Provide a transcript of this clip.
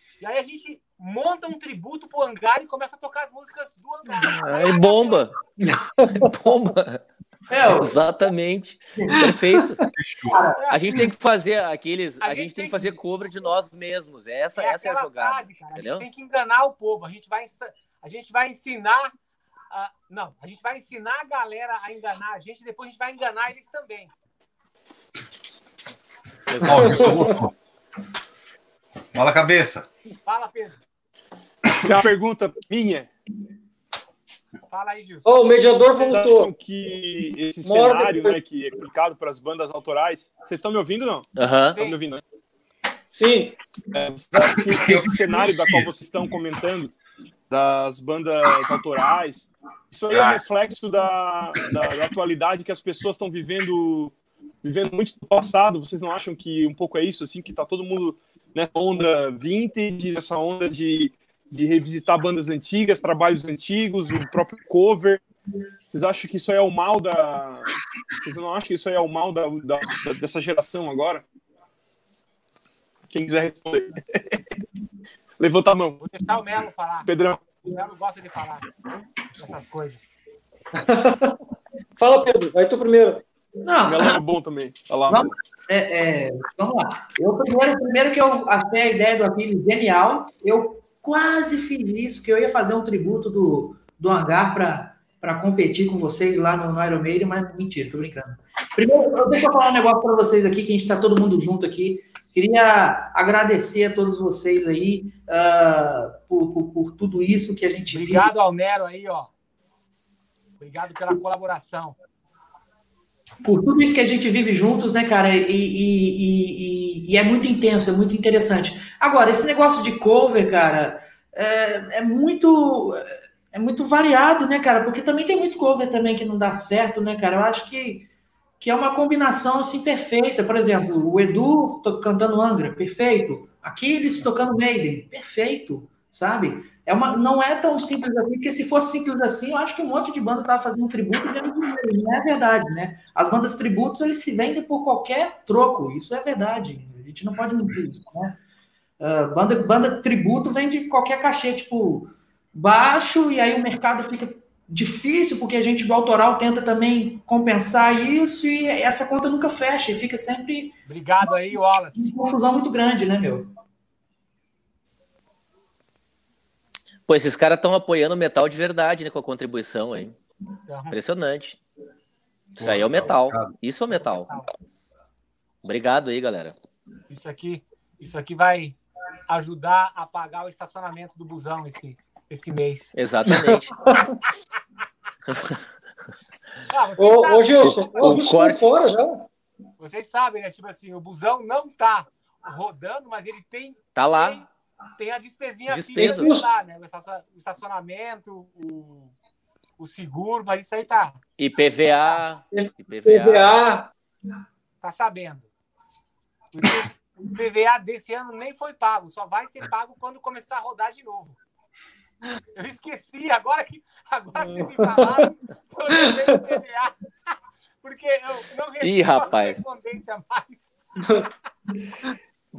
e aí a gente monta um tributo pro hangar e começa a tocar as músicas do hangar. Aí bomba. bomba. É, ó, Exatamente. Perfeito. A gente tem que fazer aqueles. A A, gente gente tem tem que fazer cover de nós mesmos. Essa, é essa é a jogada. frase, cara. A entendeu? gente tem que enganar o povo. A gente vai, a gente vai ensinar. a- não, a gente vai ensinar a galera a enganar a gente e depois a gente vai enganar eles também. Voltou. Fala cabeça. Fala, Pedro. Tem uma pergunta minha. Fala aí, Gilson. Ó, o mediador Vocês voltou. acham que esse cenário depois- né, que é aplicado para as bandas autorais. Vocês estão me ouvindo não? Aham. Estão me ouvindo, né? Sim. É, vocês acham que, que esse cenário da qual vocês estão comentando, das bandas autorais, isso aí é Ah. reflexo da, da, da atualidade que as pessoas estão vivendo vivendo muito do passado. Vocês não acham que um pouco é isso, assim, que tá todo mundo nessa onda vintage, nessa onda de, de revisitar bandas antigas, trabalhos antigos, o próprio cover? Vocês acham que isso aí é o mal da. Vocês não acham que isso aí é o mal da, da- da- dessa geração agora? Quem quiser responder. Levanta a mão. Vou deixar o Melo falar. Pedrão. O Melo gosta de falar dessas coisas. Fala, Pedro. Vai tu primeiro. Não, Melo é bom também. Olha lá. Vamos, é, é, vamos lá. Eu primeiro, primeiro que eu achei a ideia do Aquiles genial, eu quase fiz isso, que eu ia fazer um tributo do, do hangar para competir com vocês lá no, no Iron Maiden, mas mentira, tô brincando. Primeiro, deixa eu falar um negócio para vocês aqui, que a gente está todo mundo junto aqui. Queria agradecer a todos vocês aí ah, por, por, por tudo isso que a gente viu. Obrigado ao Nero aí, ó. Obrigado pela colaboração. Por tudo isso que a gente vive juntos, né, cara? E, e- e- e- é muito intenso, é muito interessante. Agora, esse negócio de cover, cara, é, é muito é muito variado, né, cara? Porque também tem muito cover também que não dá certo, né, cara? Eu acho que, que é uma combinação assim perfeita. Por exemplo, o Edu cantando Angra, perfeito. Aquiles tocando Maiden, perfeito, sabe? É uma, não é tão simples assim, porque se fosse simples assim, eu acho que um monte de banda tava fazendo tributo e ganhando dinheiro. Não é verdade, né? As bandas tributos, eles se vendem por qualquer troco. Isso é verdade. A gente não pode mentir isso, né? Ah, banda, banda tributo vende qualquer cachê, tipo, baixo, e aí o mercado fica difícil, porque a gente do autoral tenta também compensar isso e essa conta nunca fecha e fica sempre Obrigado aí, Wallace. uma confusão muito grande, né, meu? Pô, esses caras estão apoiando o metal de verdade, né? Com a contribuição, hein? Então, Impressionante. Isso aí é o metal. Isso é o metal. Obrigado aí, galera. isso aqui, isso aqui vai ajudar a pagar o estacionamento do busão esse, esse mês. Exatamente. Ah, Ô, sabem, ô Gilson, O- o corte- fora já. vocês sabem, né? Tipo assim, o busão não tá rodando, mas ele tem, Tá lá. tem, tem a despesinha Despesas. fixa lá, né? O estaciona- o estacionamento, o, o seguro, mas isso aí tá, IPVA. IPVA. PVA. tá sabendo. O IPv- O PVA desse ano nem foi pago, só vai ser pago quando começar a rodar de novo. Eu esqueci, agora que, agora que vocês me falaram, eu lembrei do PVA. Porque eu não recebi Ih, rapaz. correspondência mais.